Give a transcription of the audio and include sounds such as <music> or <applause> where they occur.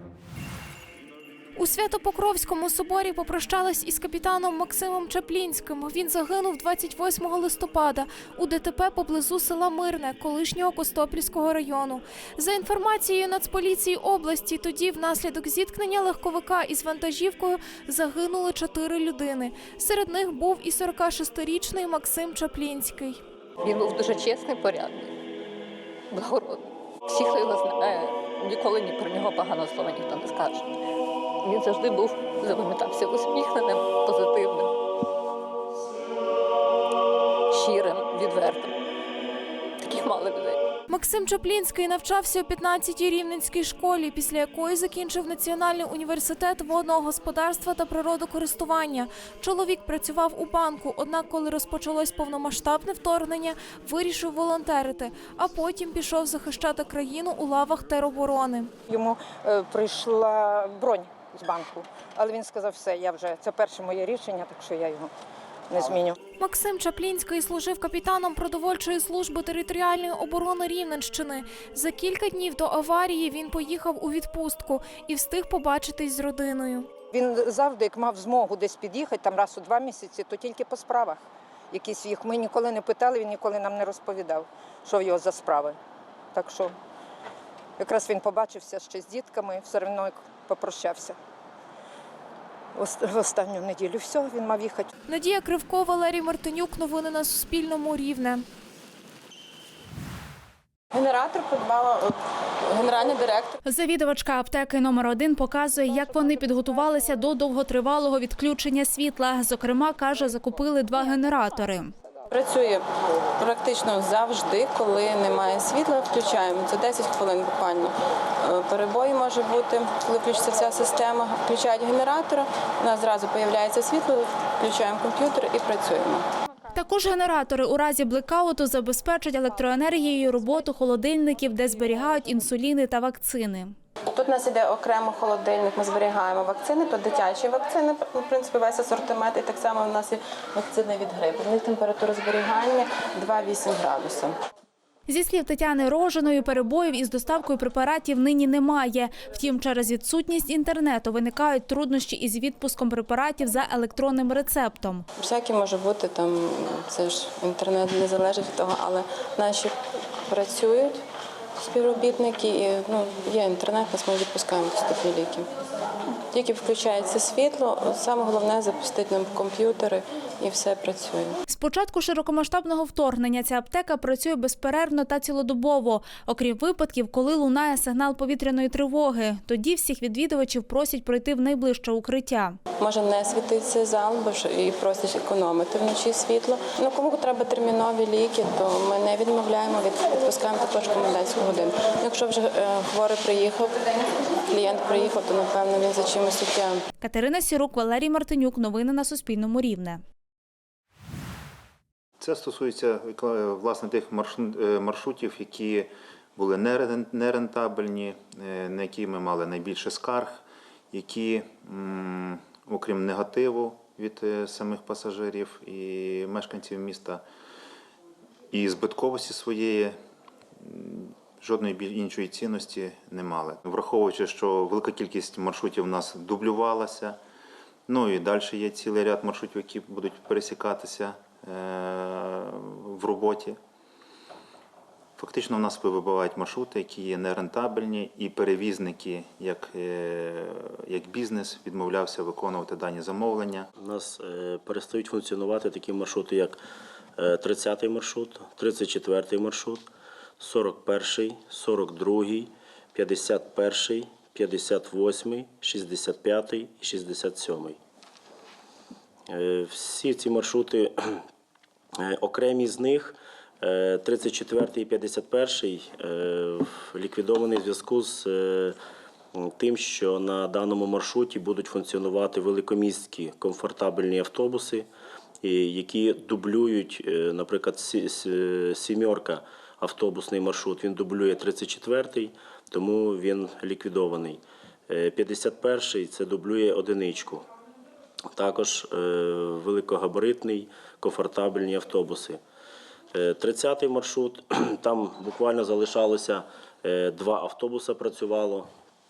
У Свято-Покровському соборі попрощались із капітаном Максимом Чаплінським. Він загинув 28 листопада у ДТП поблизу села Мирне, колишнього Костопільського району. За інформацією Нацполіції області, тоді внаслідок зіткнення легковика із вантажівкою загинули чотири людини. Серед них був і 46-річний Максим Чаплінський. Він був дуже чесний, порядний, благородний. Всі, хто його знає, ніколи ні про нього поганого слова ніхто не скаже. Він завжди був, запам'ятався усміхненим, позитивним, щирим, відвертим. Таких мало людей. Максим Чаплінський навчався у 15-й рівненській школі, після якої закінчив Національний університет водного господарства та природокористування. Чоловік працював у банку, однак, коли розпочалось повномасштабне вторгнення, вирішив волонтерити, а потім пішов захищати країну у лавах тероборони. Йому е, прийшла бронь з банку, але він сказав, все, я вже це перше моє рішення, так що я його не зміню. Максим Чаплінський служив капітаном продовольчої служби територіальної оборони Рівненщини. За кілька днів до аварії він поїхав у відпустку і встиг побачитись з родиною. Він завжди, як мав змогу десь під'їхати, там раз у два місяці, то тільки по справах. Якісь їх ми ніколи не питали, він ніколи нам не розповідав, що в його за справи. Так що якраз він побачився ще з дітками, все одно попрощався. В останню неділю все, він мав їхати. Надія Кривко, Валерій Мартинюк. Новини на Суспільному. Рівне. Генератор придбала генеральний директор. Завідувачка аптеки номер 1 показує, як вони підготувалися до довготривалого відключення світла. Зокрема, каже, закупили два генератори. Працює практично завжди, коли немає світла, включаємо. Це 10 хвилин буквально. Е, Перебої може бути, коли включиться вся система. Включають генератор, у нас зразу з'являється світло, включаємо комп'ютер і працюємо. Також генератори у разі блекауту забезпечать електроенергією роботу холодильників, де зберігають інсуліни та вакцини. Тут у нас іде окремо холодильник, ми зберігаємо вакцини, то дитячі вакцини, в принципі, весь асортимент, і так само у нас є вакцини від грипу. У них температура зберігання 2,8 градуса. Зі слів Тетяни Рожиної, перебоїв із доставкою препаратів нині немає. Втім, через відсутність інтернету виникають труднощі із відпуском препаратів за електронним рецептом. Всяке може бути там, це ж інтернет не залежить від того, але наші працюють співробітники, і ну, є інтернет, нас ми відпускаємо доступні ліки. Тільки включається світло, саме головне запустити нам комп'ютери і все працює. З початку широкомасштабного вторгнення ця аптека працює безперервно та цілодобово, окрім випадків, коли лунає сигнал повітряної тривоги. Тоді всіх відвідувачів просять пройти в найближче укриття. Може не світиться зал, бо ж і просять економити вночі світло. Ну кому треба термінові ліки, то ми не відмовляємо, від- відпускаємо також комендантську годину. Ну, Якщо вже е, хворий приїхав, клієнт приїхав, то напевно він за чимось суттєвим. Катерина Сірук, Валерій Мартинюк. Новини на Суспільному рівне. Це стосується е, власне тих е, маршрутів, які були нерен- нерентабельні, е, на які ми мали найбільше скарг, які, окрім негативу від самих пасажирів і мешканців міста, і збитковості своєї жодної іншої цінності не мали. Враховуючи, що велика кількість маршрутів у нас дублювалася, ну і далі є цілий ряд маршрутів, які будуть пересікатися е, в роботі. Фактично, у нас вибивають маршрути, які є нерентабельні, і перевізники, як, е, як бізнес, відмовлявся виконувати дані замовлення. У нас е, перестають функціонувати такі маршрути, як е, 30-й маршрут, 34-й маршрут, 41-й, 42-й, 51-й, 58-й, 65-й і 67-й. Е, Всі ці маршрути, <clears throat> е, окремі з них, е, 34 і 51 е, ліквідований в зв'язку з е, тим, що на даному маршруті будуть функціонувати великомісткі комфортабельні автобуси, які дублюють, е, наприклад, сі- сі- сімерка автобусний маршрут. Він дублює 34-й, тому він ліквідований. Е, 51-й це дублює одиничку. Також е, великогабаритний, комфортабельні автобуси. Е, 30-й маршрут, <clears throat> там буквально залишалося е, два автобуси працювало,